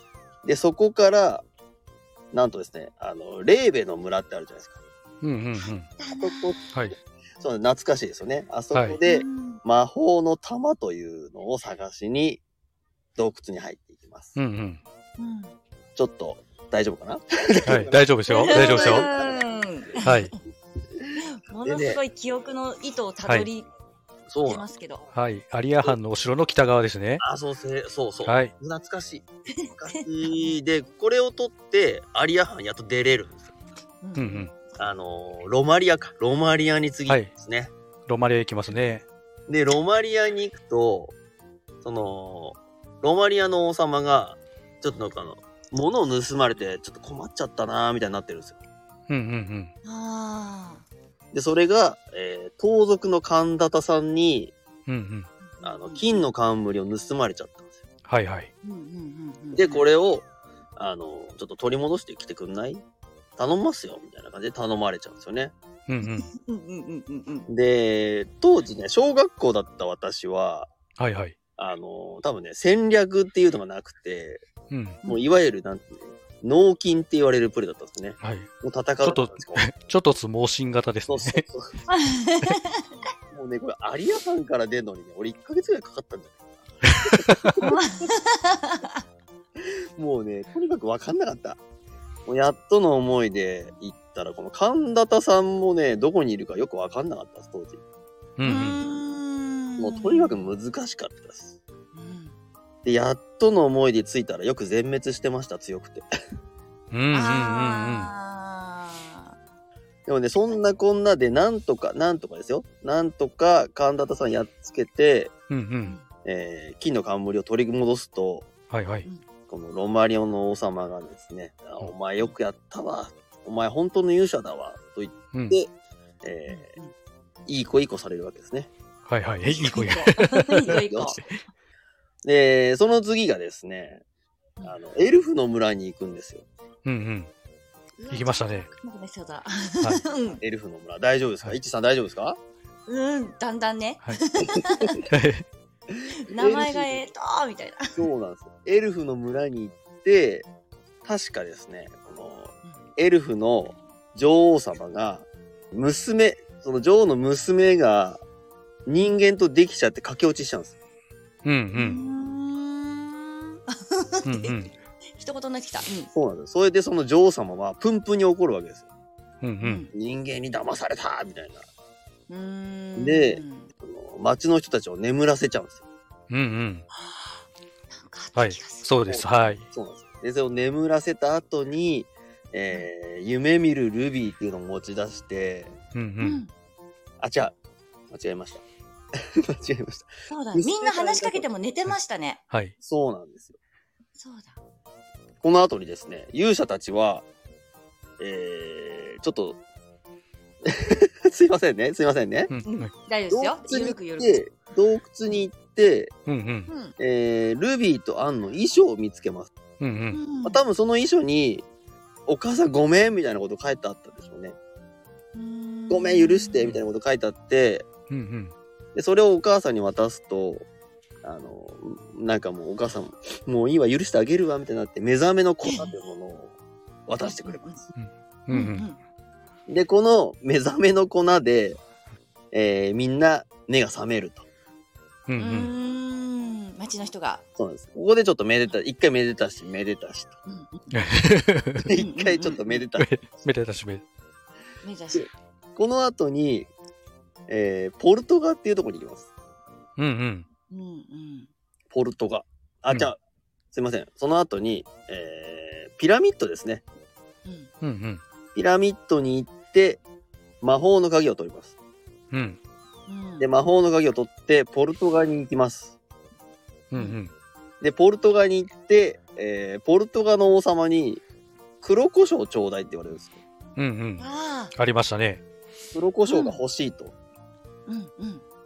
で、そこから、なんとですね、あの、レーベの村ってあるじゃないですか。うんうんうん。だそなこ、はい。そう懐かしいですよね。あそこぁで、魔法の玉というのを探しに、洞窟に入っていきます。うんうん。うん。ちょっと、大丈夫かなはい。大丈夫 ですよ。大丈夫ですよ。よ。はい。ものすごい記憶の糸をたどりそてますけど。はい。アリア藩のお城の北側ですね。あ、そうせ、そうそう。はい。懐かしい。懐かしい。で、これを取って、アリア藩やっと出れるんですよ。うんうんうん。あのー、ロマリアか。ロマリアに次はいですね。ロマレ行きますね。で、ロマリアに行くと、その、ロマリアの王様が、ちょっとなんかあの、物を盗まれて、ちょっと困っちゃったなーみたいになってるんですよ。うんうんあで、それが、えー盗賊の神田田さんに、うん。うんうん。あ。あの、金の冠を盗まれちゃったんですよ。はいはい。うんうんうんうん。で、これを、あの、ちょっと取り戻してきてくんない頼みますよ、みたいな感じで頼まれちゃうんですよね。うんうん。うんうんうんうんうん。で、当時ね、小学校だった私は、はいはい。あの、多分ね、戦略っていうのがなくて、うん。もういわゆるなんていうの脳筋って言われるプレーだったんですね。はい。もう戦う。ちょっとちょっとつ盲信型ですそうね。そうそう。もうね、これ、アリアさんから出るのにね、俺1ヶ月ぐらいかかったんじゃないかな。もうね、とにかく分かんなかった。もうやっとの思いで行ったら、この神田田さんもね、どこにいるかよく分かんなかったです、当時。うんうん。ももうとにかく難しかったです。うんで、やっとの思いで着いたら、よく全滅してました、強くて。うんうんうんうん。あでもね、そんなこんなで、なんとか、なんとかですよ。なんとか、神田田さんやっつけて、うんうん。えー金の冠を取り戻すと、はいはい。このロマリオの王様がですね、あうんお前よくやったわ。お前本当の勇者だわ。と言っうん。て、ーえーいい子いい子されるわけですね。はいはい。えいい声が。いい子い い子よしで、その次がですね、あの、エルフの村に行くんですよ。うんうん。行きましたね。なんかねそうだはい。 うんエルフの村。大丈夫ですか、はいい、一さん大丈夫ですかうん、だんだんね、 はい名前がええとーみたいな。そうなんですよ。エルフの村に行って、確かですね、この、エルフの女王様が、娘、その女王の娘が、人間とできちゃって駆け落ちしちゃうんですよ。うんう。うんん。あうんうん。一言になってきた。そうなんですよ。それでその女王様は、プンプンに怒るわけですよ。うんうん。人間に騙されたみたいな。うん。うんでうんあの町の人たちを眠らせちゃうんですよ。うんうん。なんかあはったい。気がすそうです。はい。そうなんですよ。で、それを眠らせた後に、えー、夢見るルビーっていうのを持ち出して、うんう。る。うんん。あ、違う。間違えました。 間違えました。そうだ。みんな話しかけても寝てましたね。はい。そうなんですよ。そうだ。この後にですね、勇者たちは、えー、ちょっと、 すいませんね、すいませんね。うんうん大丈洞夫です窟よ。ゆにるくゆ行っるく。て、洞窟に行って、うんうん。うん。えー、ルビーとアンの衣装を見つけます。うんう。うんんまあ、多分その衣装に、お母さんごめんみたいなこと書いてあったんでしょうね。うんごめん許してみたいなこと書いてあって、うんうん。で、それをお母さんに渡すと、あの、なんかもうお母さん、もういいわ、許してあげるわ、みたいになって、目覚めの粉というものを渡してくれます。うんうん。で、この目覚めの粉で、えーみんな目が覚めると。うんう。うんん。街の人が。そうなんです。ここでちょっとめでた、一回めでたし、めでたし と。うんうんで一回ちょっとめでたし。めでたしめ。目指し。この後に、えーポルトガっていうところに行きます。うんうん。うんうん。ポルトガ。あ、うんじゃあ、すいません。その後に、えーピラミッドですね。うんうんピラミッドに行って、魔法の鍵を取ります。うん。うんで、魔法の鍵を取って、ポルトガルに行きます。うんうん。で、ポルトガルに行って、えーポルトガルの王様に、黒胡椒をちょうだいって言われるんですよ。うんうん。あありましたね。黒胡椒が欲しいと。あ、うん